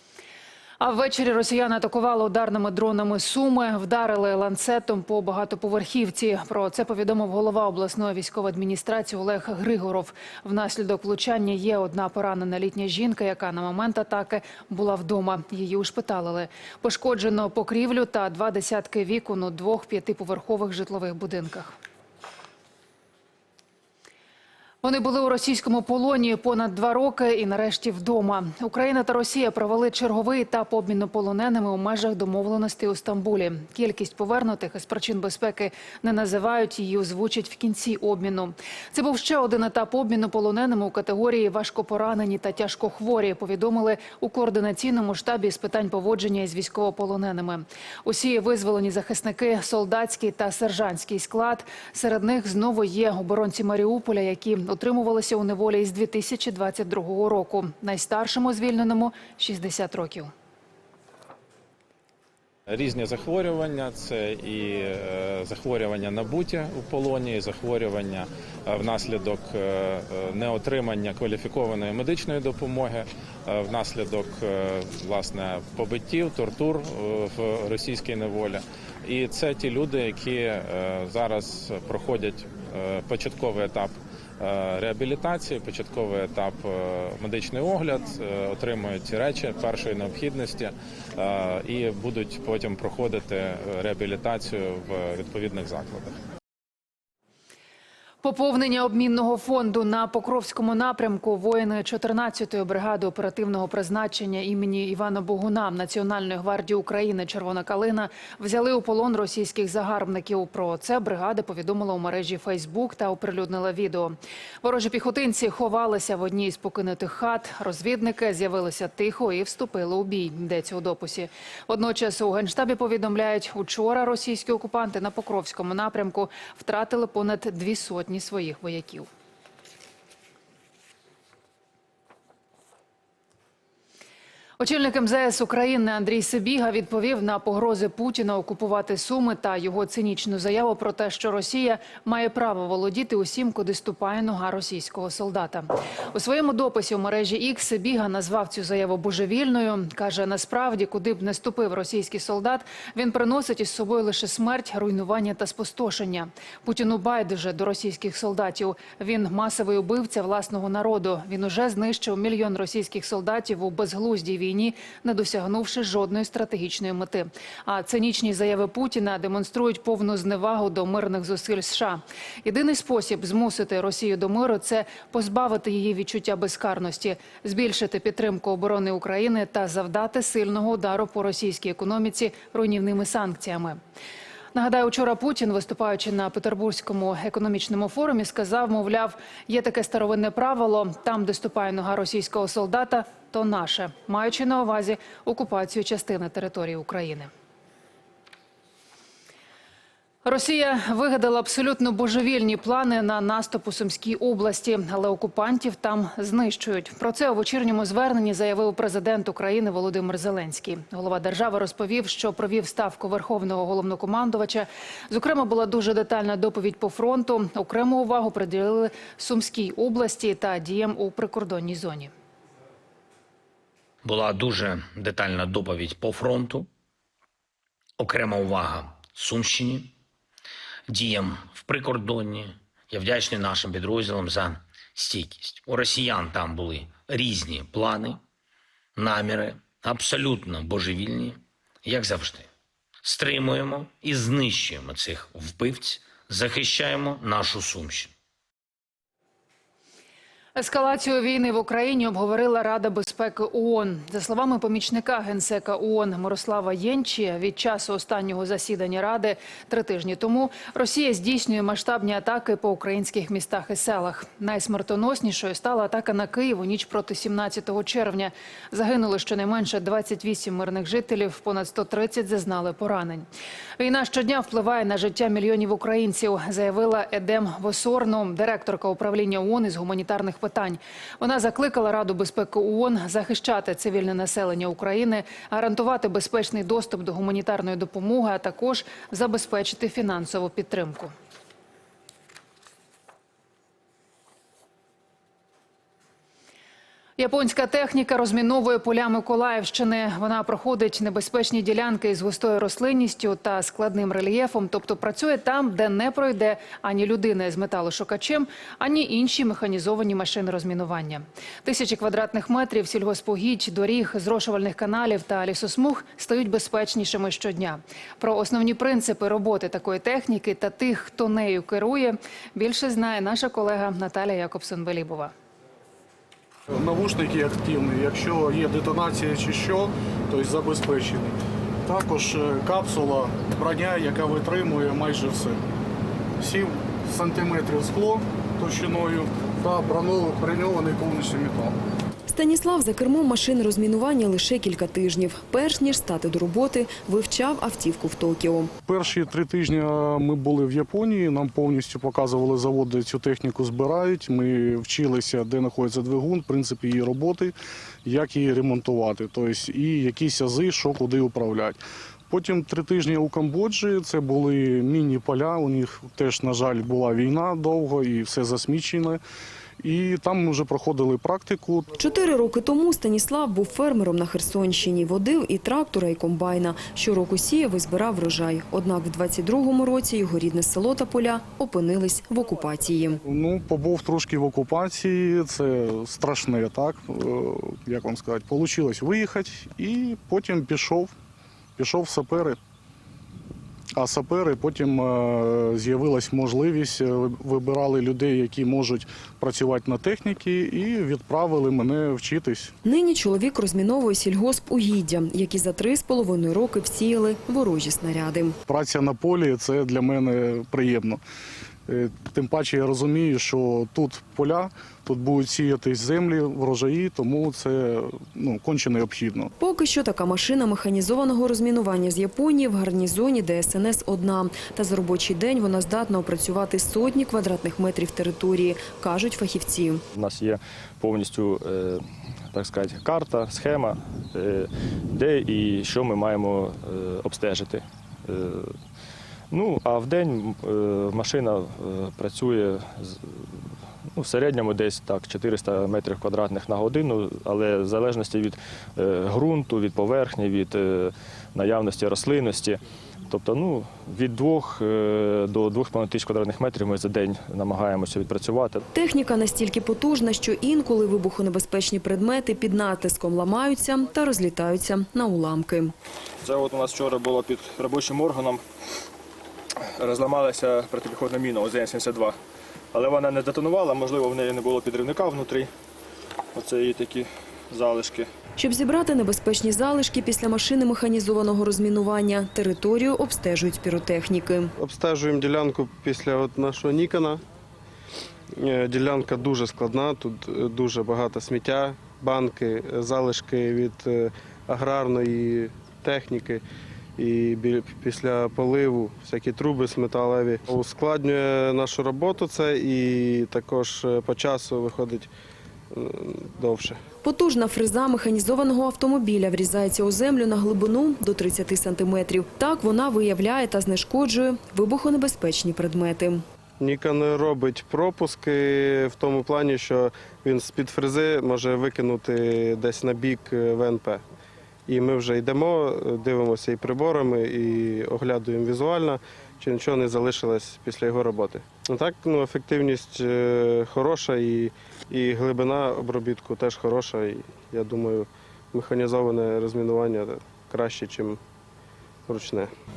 А ввечері росіяни атакували ударними дронами Суми, вдарили ланцетом по багатоповерхівці. Про це повідомив голова обласної військової адміністрації Олег Григоров. Внаслідок влучання є одна поранена літня жінка, яка на момент атаки була вдома. Її ушпиталили. Пошкоджено покрівлю та два десятки вікон у двох п'ятиповерхових житлових будинках. Вони були у російському полоні понад два роки і нарешті вдома. Україна та Росія провели черговий етап обміну полоненими у межах домовленостей у Стамбулі. Кількість повернутих із причин безпеки не називають її озвучать в кінці обміну. Це був ще один етап обміну полоненими у категорії важкопоранені та тяжкохворі. Повідомили у координаційному штабі з питань поводження із військовополоненими. Усі визволені захисники, солдатський та сержантський склад. Серед них знову є оборонці Маріуполя, які утримувалися у неволі із 2022 року. Найстаршому звільненому 60 років. Різні захворювання це і е, захворювання набуття у полоні, і захворювання е, внаслідок е, неотримання кваліфікованої медичної допомоги, внаслідок власне побиттів, тортур в російській неволі. І це ті люди, які зараз проходять початковий етап. Е, Реабілітації, початковий етап е, медичний огляд, е, отримують речі першої необхідності і будуть потім проходити реабілітацію в відповідних закладах. Поповнення обмінного фонду на Покровському напрямку воїни 14-ї бригади оперативного призначення імені Івана Богуна Національної гвардії України Червона калина взяли у полон російських загарбників. Про це бригада повідомила у мережі Фейсбук та оприлюднила відео. Ворожі піхотинці ховалися в одній з покинутих хат. Розвідники з'явилися тихо і вступили у бій. Йдеться у дописі. Водночас у генштабі повідомляють, учора російські окупанти на Покровському напрямку втратили понад дві сотні своїх вояків. Очільник МЗС України Андрій Сибіга відповів на погрози Путіна окупувати Суми та його цинічну заяву про те, що Росія має право володіти усім, куди ступає нога російського солдата. У своєму дописі у мережі X Сибіга назвав цю заяву божевільною. каже, насправді, куди б не ступив російський солдат, він приносить із собою лише смерть, руйнування та спустошення. Путіну байдуже до російських солдатів. Він масовий убивця власного народу. Він уже знищив мільйон російських солдатів у безглуздій війні, не досягнувши жодної стратегічної мети. А цинічні заяви Путіна демонструють повну зневагу до мирних зусиль США. Єдиний спосіб змусити Росію до миру це позбавити її відчуття безкарності, збільшити підтримку оборони України та завдати сильного удару по російській економіці руйнівними санкціями. Нагадаю, вчора Путін, виступаючи на Петербурзькому економічному форумі, сказав, мовляв, є таке старовинне правило: там, де ступає нога російського солдата, то наше, маючи на увазі окупацію частини території України. Росія вигадала абсолютно божевільні плани на наступ у Сумській області, але окупантів там знищують. Про це у вечірньому зверненні заявив президент України Володимир Зеленський. Голова держави розповів, що провів ставку верховного головнокомандувача. Зокрема, була дуже детальна доповідь по фронту. Окрему увагу приділили Сумській області та діям у прикордонній зоні. Була дуже детальна доповідь по фронту, окрема увага Сумщині, діям в прикордонні. Я вдячний нашим підрозділам за стійкість. У росіян там були різні плани, наміри, абсолютно божевільні, як завжди. Стримуємо і знищуємо цих вбивць, захищаємо нашу Сумщину. Ескалацію війни в Україні обговорила Рада безпеки ООН. За словами помічника генсека ООН Мирослава Єнчі, від часу останнього засідання Ради три тижні тому Росія здійснює масштабні атаки по українських містах і селах. Найсмертоноснішою стала атака на Київ у ніч проти 17 червня. Загинули щонайменше 28 мирних жителів, понад 130 зазнали поранень. Війна щодня впливає на життя мільйонів українців, заявила Едем Восорно, директорка управління ООН із гуманітарних питань. Вона закликала Раду безпеки ООН захищати цивільне населення України, гарантувати безпечний доступ до гуманітарної допомоги, а також забезпечити фінансову підтримку. Японська техніка розміновує поля Миколаївщини. Вона проходить небезпечні ділянки із густою рослинністю та складним рельєфом, тобто працює там, де не пройде ані людина з металошукачем, ані інші механізовані машини розмінування. Тисячі квадратних метрів сільгоспогідь, доріг, зрошувальних каналів та лісосмуг стають безпечнішими щодня. Про основні принципи роботи такої техніки та тих, хто нею керує, більше знає наша колега Наталя Якобсон-Белібова. Навушники активні, якщо є детонація чи що, то забезпечені. Також е, капсула, броня, яка витримує майже все. 7 сантиметрів скло товщиною та броньований повністю метал. Станіслав за кермом машин розмінування лише кілька тижнів. Перш ніж стати до роботи, вивчав автівку в Токіо. Перші три тижні ми були в Японії. Нам повністю показували завод, де цю техніку збирають. Ми вчилися, де знаходиться двигун, принцип її роботи, як її ремонтувати, тобто і якісь ази, що куди управляти. Потім три тижні у Камбоджі це були міні-поля. У них теж, на жаль, була війна довго і все засмічене. І там вже проходили практику. Чотири роки тому Станіслав був фермером на Херсонщині. Водив і трактора, і комбайна. Щороку сіяв і збирав врожай. Однак в 22-му році його рідне село та поля опинились в окупації. Ну, побув трошки в окупації, це страшне, так е, як вам сказати, Получилось виїхати і потім пішов, пішов в сапери. А сапери потім е, з'явилась можливість, е, вибирали людей, які можуть працювати на техніці, і відправили мене вчитись. Нині чоловік розміновує сільгосп угіддя, які за три з половиною роки всіяли ворожі снаряди. Праця на полі це для мене приємно. Е, Тим паче я розумію, що тут поля, тут будуть сіятись землі, врожаї, тому це ну, конче необхідно. Поки що така машина механізованого розмінування з Японії в гарнізоні ДСНС одна. Та за робочий день вона здатна опрацювати сотні квадратних метрів території, кажуть фахівці. У нас є повністю е, так сказати, карта, схема, е, де і що ми маємо обстежити. Ну, а в день е, машина е, працює ну, в середньому десь так 400 метрів квадратних на годину, але в залежності від е, ґрунту, від поверхні, від е, наявності рослинності. Тобто, ну, від 2 до 2,5 тисяч квадратних метрів ми за день намагаємося відпрацювати. Техніка настільки потужна, що інколи вибухонебезпечні предмети під натиском ламаються та розлітаються на уламки. Це от у нас вчора було під робочим органом. Розламалася протипіхотна міна ОЗН-72. Але вона не детонувала, можливо, в неї не було підривника внутрі. Оце її такі залишки. Щоб зібрати небезпечні залишки після машини механізованого розмінування, територію обстежують піротехніки. Обстежуємо ділянку після от нашого Нікона. Е, Ділянка дуже складна, тут е, дуже багато сміття, банки, залишки від е, аграрної техніки. І після поливу всякі труби сметалеві. Ускладнює нашу роботу це і також е, по часу виходить довше. Потужна фреза механізованого автомобіля врізається у землю на глибину до 30 сантиметрів. Так вона виявляє та знешкоджує вибухонебезпечні предмети. Нікон робить пропуски в тому плані, що він з-під фрези може викинути десь на бік е, ВНП. І ми вже йдемо, дивимося і приборами, і оглядуємо візуально, чи нічого не залишилось після його роботи. Ну так, ну, ефективність е, хороша і, і глибина обробітку теж хороша. І, я думаю, механізоване розмінування краще, ніж ручне.